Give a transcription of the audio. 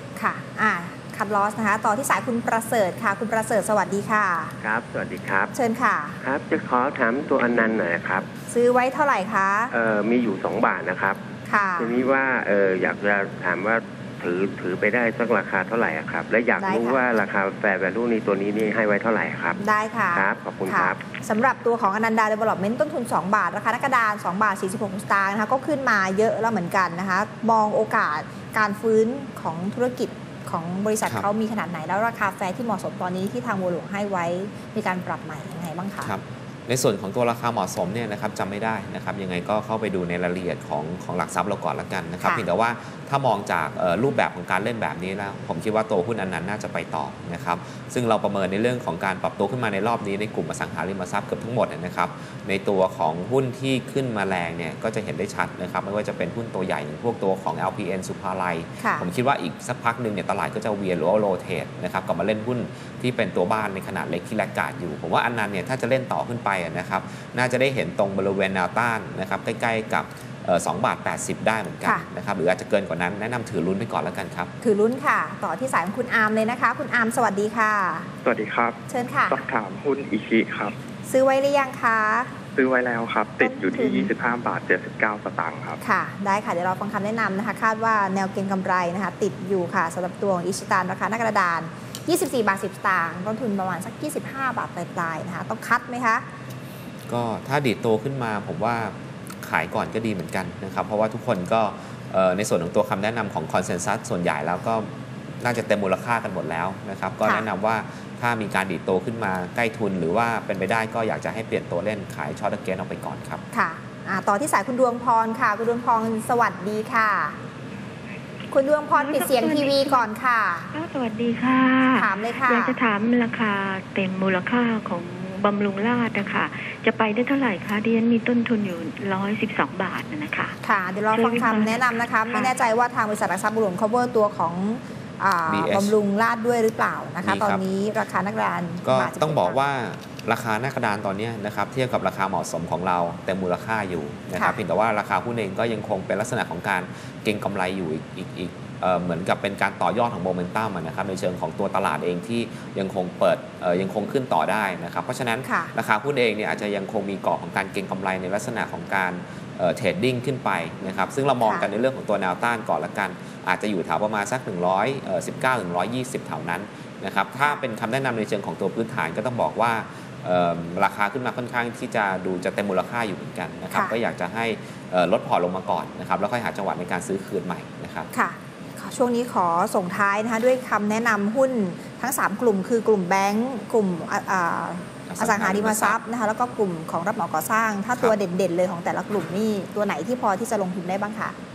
ค่ะอ่า คัดลอสนะคะ ต่อที่สายคุณประเสริฐค่ะ คุณประเสริฐสวัสดีค่ะ ครับ สวัสดีครับ เชิญค่ะ ครับ จะขอถามตัวอนันต์หน่อยครับ ซื้อไว้เท่าไหร่คะ เอ่อ มีอยู่2บาทนะครับ ค่ะ ทีนี้ว่า เอออยากจะถามว่าถือถือไปได้สักราคาเท่าไหร่อะครับ และอยากได้รู้ค่ะ ว่าราคาแฟร์แวลูนี่ตัวนี้นี่ให้ไว้เท่าไหร่ครับ ได้ค่ะครับขอบคุณะครับ สำหรับตัวของอนันดาเดเวล็อปเมนต์ต้นทุน 2 บาท ราคาหนักกระดาน 2 บาท 46สตางค์นะคะ ก็ขึ้นมาเยอะแล้วเหมือนกันนะคะ มองโอกาสการฟื้นของธุรกิจ ของบริษัทครับเขามีขนาดไหน แล้วราคาแฟร์ที่เหมาะสมตอนนี้ที่ทางบัวหลวงให้ไว้มีการปรับใหม่ยังไงบ้างคะครับในส่วนของตัวราคาเหมาะสมเนี่ยนะครับจำไม่ได้นะครับยังไงก็เข้าไปดูในรายละเอียดของของหลักทรัพย์เราก่อนละกันนะครับค่ะเพียงแต่ว่า ถ้ามองจากเอ่อรูปแบบของการเล่นแบบนี้แล้ว ผมคิดว่าตัวหุ้นอันนั้นน่าจะไปต่อนะครับซึ่งเราประเมินในเรื่องของการปรับตัวขึ้นมาในรอบนี้ในกลุ่มอสังหาริมทรัพย์เกือบทั้งหมดนะครับในตัวของหุ้นที่ขึ้นมาแรงเนี่ยก็จะเห็นได้ชัดนะครับไม่ว่าจะเป็นหุ้นตัวใหญ่อย่างพวกตัวของ LPN สุภาลัยค่ะผมคิดว่าอีกสักพักหนึ่งเนี่ยตลาดก็จะเวียนหรือว่าโรเทตนะครับกลับมาเล่นหุ้นที่เป็นตัวบ้านในขนาดเล็กที่แลกกาดอยู่ ผมว่าอันนั้นเนี่ยถ้าจะเล่นต่อขึ้นไปอะนะครับน่าจะได้เห็นตรงบริเวณแนวต้านนะครับใกล้ๆกับเอ่อ 2บาท 80 ได้เหมือนกันค่ะนะครับหรืออาจจะเกินกว่านั้นแนะนำถือลุ้นไปก่อนแล้วกันครับ ถือลุ้นค่ะ ต่อที่สายของคุณอาร์มเลยนะคะ คุณอาร์มสวัสดีค่ะ สวัสดีครับ เชิญค่ะสอบถามหุ้นอิชิครับ ซื้อไว้หรือยังคะซื้อไว้แล้วครับ ติดอยู่ต้นทุที่น25 บาท 79 สตางค์ครับ ค่ะ ได้ค่ะ เดี๋ยวเราฟังคำแนะนำนะคะ คาดว่าแนวเก็งกำไรนะคะ ติดอยู่ค่ะสำหรับตัวของอิชิตันราคาหน้ากระดาน 24 บาท 10 สตางค์ต้นทุนประมาณสัก 25 บาทปลายๆนะคะ ต้องคัดไหมคะ ก็ถ้าดีดโตขึ้นมาผมว่า ขายก่อนก็ดีเหมือนกันนะครับเพราะว่าทุกคนก็เอ่อในส่วนของตัวคำแนะนำของคอนเซนแซสส่วนใหญ่แล้วก็น่าจะเต็มมูลค่ากันหมดแล้วนะครับก็ค่ะแนะนำว่าถ้ามีการดีดโตขึ้นมาใกล้ทุน หรือว่าเป็นไปได้ก็อยากจะให้เปลี่ยนตัวเล่นขายช็อตเกนออกไปก่อนครับค่ะอ่าต่อที่สายคุณดวงพรค่ะ คุณดวงพรสวัสดีค่ะ คุณดวงพรปิดเสียงทีวีก่อนค่ะค่ะสวัสดีค่ะ ถามเลยค่ะอยากจะถามราคาเต็มมูลค่าของ บำรุงราชนะคะ จะไปได้เท่าไหร่คะดิฉันมีต้นทุนอยู่112บาทนะนะคะค่ะเดี๋ยวเราฟังคำแนะนำนะคะ ไม่แน่ใจว่าทางบริษัทหลักทรัพย์บุหลวง cover ตัวของอ่า BS บำรุงราดด้วยหรือเปล่านะคะมีครับตอนนี้ราคานักดานก็บาทจะต้องบอกเป็นว่าราคาหน้ากระดานตอนเนี้ยนะครับเทียบกับราคาเหมาะสมของเราเต็มมูลค่าอยู่นะครับค่ะเพียงแต่ว่าราคาหุ้นเองก็ยังคงเป็นลักษณะของการเก็งกำไรอยู่อีกอีกอีก เอ่อเหมือนกับเป็นการต่อยอดของโมเมนตัมอะนะครับในเชิงของตัวตลาดเองที่ยังคงเปิดเอ่อยังคงขึ้นต่อได้นะครับ เพราะฉะนั้นค่ะราคาหุ้นเองเนี่ยอาจจะยังคงมีกรอบของการเก็งกำไรในลักษณะของการเทรดดิ้งขึ้นไปนะครับซึ่งเรามองค่ะกันในเรื่องของตัวแนวต้านก่อนละกัน อาจจะอยู่แถวประมาณสัก 119ถึง120แถวนั้นนะครับถ้าเป็นคำแนะนำในเชิงของตัวพื้นฐานก็ต้องบอกว่าเอิ่มราคาขึ้นมาค่อนข้างที่จะดูจะเต็มมูลค่าอยู่เหมือนกันนะครับค่ะก็อยากจะให้เอ่อลดพอร์ตลงมาก่อนนะครับแล้วค่อยหาจังหวะในการซื้อคืนใหม่นะครับค่ะขอ ช่วงนี้ขอส่งท้ายนะคะด้วยคำแนะนำหุ้นทั้ง 3 กลุ่ม คือกลุ่มแบงก์กลุ่มอ่าอ่าอสังหาริมทรัพย์นะคะแล้วก็กลุ่มของรับเหมาก่อสร้าง ถ้าตัวครับเด่นๆเลยของแต่ละกลุ่มนี่ตัวไหนที่พอที่จะลงทุนได้บ้างคะ